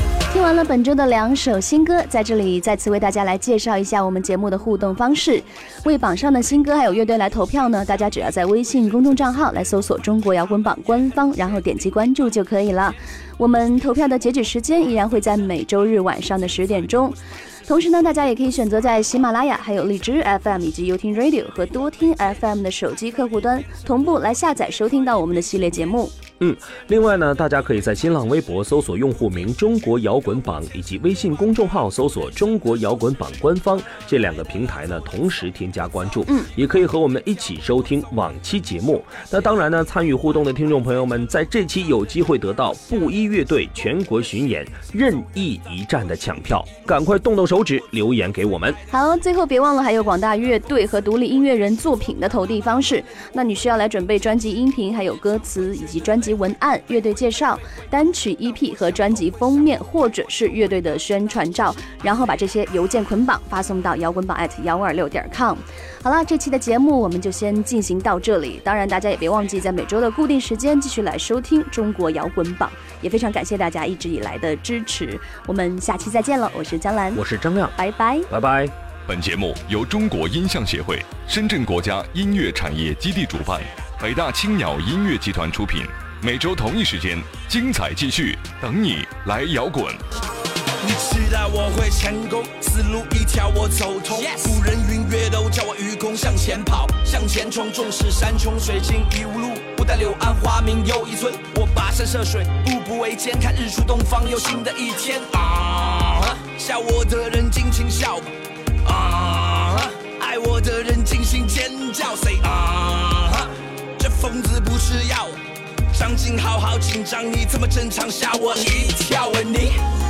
完了本周的两首新歌，在这里再次为大家来介绍一下我们节目的互动方式。为榜上的新歌还有乐队来投票呢，大家只要在微信公众账号来搜索“中国摇滚榜”官方，然后点击关注就可以了。我们投票的截止时间依然会在每周日晚上的十点钟。同时呢，大家也可以选择在喜马拉雅、还有荔枝 FM 以及优听 Radio 和多听 FM 的手机客户端同步来下载收听到我们的系列节目。嗯，另外呢，大家可以在新浪微博搜索用户名“中国摇滚榜”以及微信公众号搜索“中国摇滚榜官方”这两个平台呢，同时添加关注。嗯，也可以和我们一起收听往期节目。那当然呢，参与互动的听众朋友们，在这期有机会得到布衣乐队全国巡演任意一站的抢票，赶快动动手指留言给我们。好，最后别忘了还有广大乐队和独立音乐人作品的投递方式。那你需要来准备专辑音频、还有歌词以及专辑文案、乐队介绍、单曲 EP 和专辑封面，或者是乐队的宣传照，然后把这些邮件捆绑发送到摇滚榜 at 幺二六点 com。好了，这期的节目我们就先进行到这里。当然，大家也别忘记在每周的固定时间继续来收听中国摇滚榜。也非常感谢大家一直以来的支持。我们下期再见了，我是江兰，我是张亮，拜拜。拜拜。本节目由中国音像协会、深圳国家音乐产业基地主办，北大青鸟音乐集团出品。每周同一时间，精彩继续，等你来摇滚。你期待我会成功，思路一条我走通。古人云月都叫我愚公，向前跑，向前冲，纵使山穷水尽疑无路，不待柳暗花明又一村。我跋山涉水，步步维艰，看日出东方又新的一天。啊，笑我的人尽情笑吧。啊，爱我的人尽情尖叫。Say 啊，这疯子不吃药。上镜好好紧张，你怎么正常吓我一跳？问你。